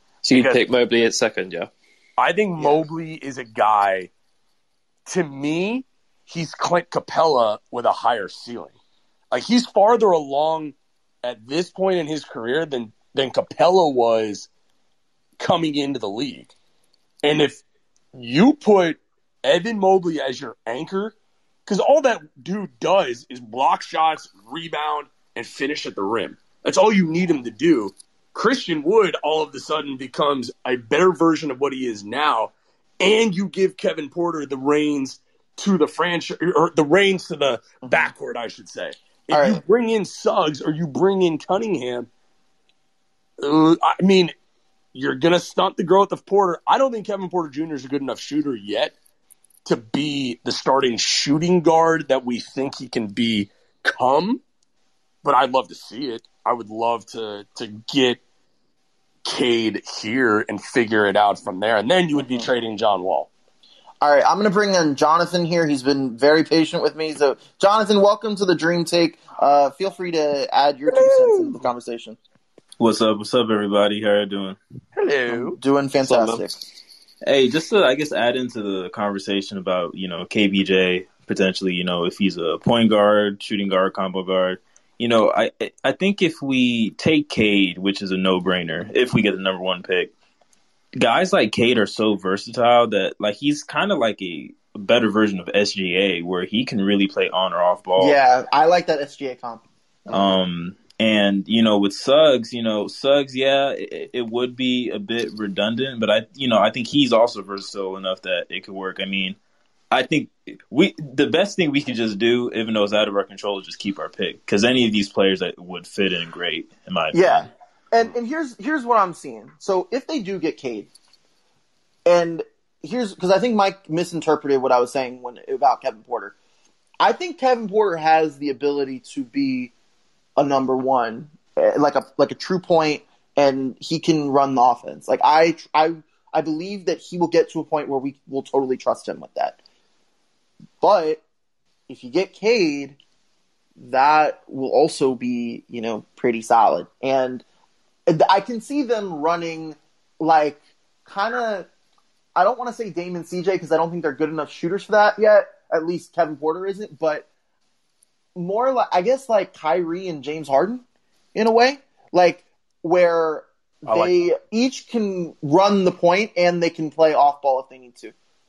So you'd pick Mobley at second, yeah? I think Mobley is a guy. To me, he's Clint Capela with a higher ceiling. Like he's farther along at this point in his career than than Capella was coming into the league. And if you put Evan Mobley as your anchor, because all that dude does is block shots, rebound, and finish at the rim. That's all you need him to do. Christian Wood all of a sudden becomes a better version of what he is now, and you give Kevin Porter the reins to the franchise or the reins to the backcourt, I should say. If All you bring in Suggs or you bring in Cunningham, uh, I mean, you're gonna stunt the growth of Porter. I don't think Kevin Porter Jr. is a good enough shooter yet to be the starting shooting guard that we think he can be come, But I'd love to see it. I would love to to get Cade here and figure it out from there, and then you would be trading John Wall. All right, I'm going to bring in Jonathan here. He's been very patient with me. So, Jonathan, welcome to the Dream Take. Uh, feel free to add your two cents into the conversation. What's up? What's up, everybody? How are you doing? Hello. Doing fantastic. Hey, just to I guess add into the conversation about you know KPJ potentially, you know, if he's a point guard, shooting guard, combo guard. You know, I I think if we take Cade, which is a no brainer, if we get the number one pick, guys like Cade are so versatile that like he's kind of like a better version of SGA where he can really play on or off ball. Yeah, I like that SGA comp. Um, and you know, with Suggs, you know, Suggs, yeah, it, it would be a bit redundant, but I, you know, I think he's also versatile enough that it could work. I mean, I think we the best thing we could just do, even though it's out of our control, is just keep our pick because any of these players that would fit in great, in my opinion. Yeah, and and here's here's what I'm seeing. So if they do get Cade, and here's because I think Mike misinterpreted what I was saying when about Kevin Porter. I think Kevin Porter has the ability to be a number one, eh, like a like a true point, and he can run the offense. Like I I I believe that he will get to a point where we will totally trust him with that. But if you get Cade, that will also be you know pretty solid, and I can see them running like kind of. I don't want to say Damon CJ because I don't think they're good enough shooters for that yet. At least Kevin Porter isn't, but more like I guess like Kyrie and James Harden in a way, like where I like they each can run the point and they can play off ball if they need to.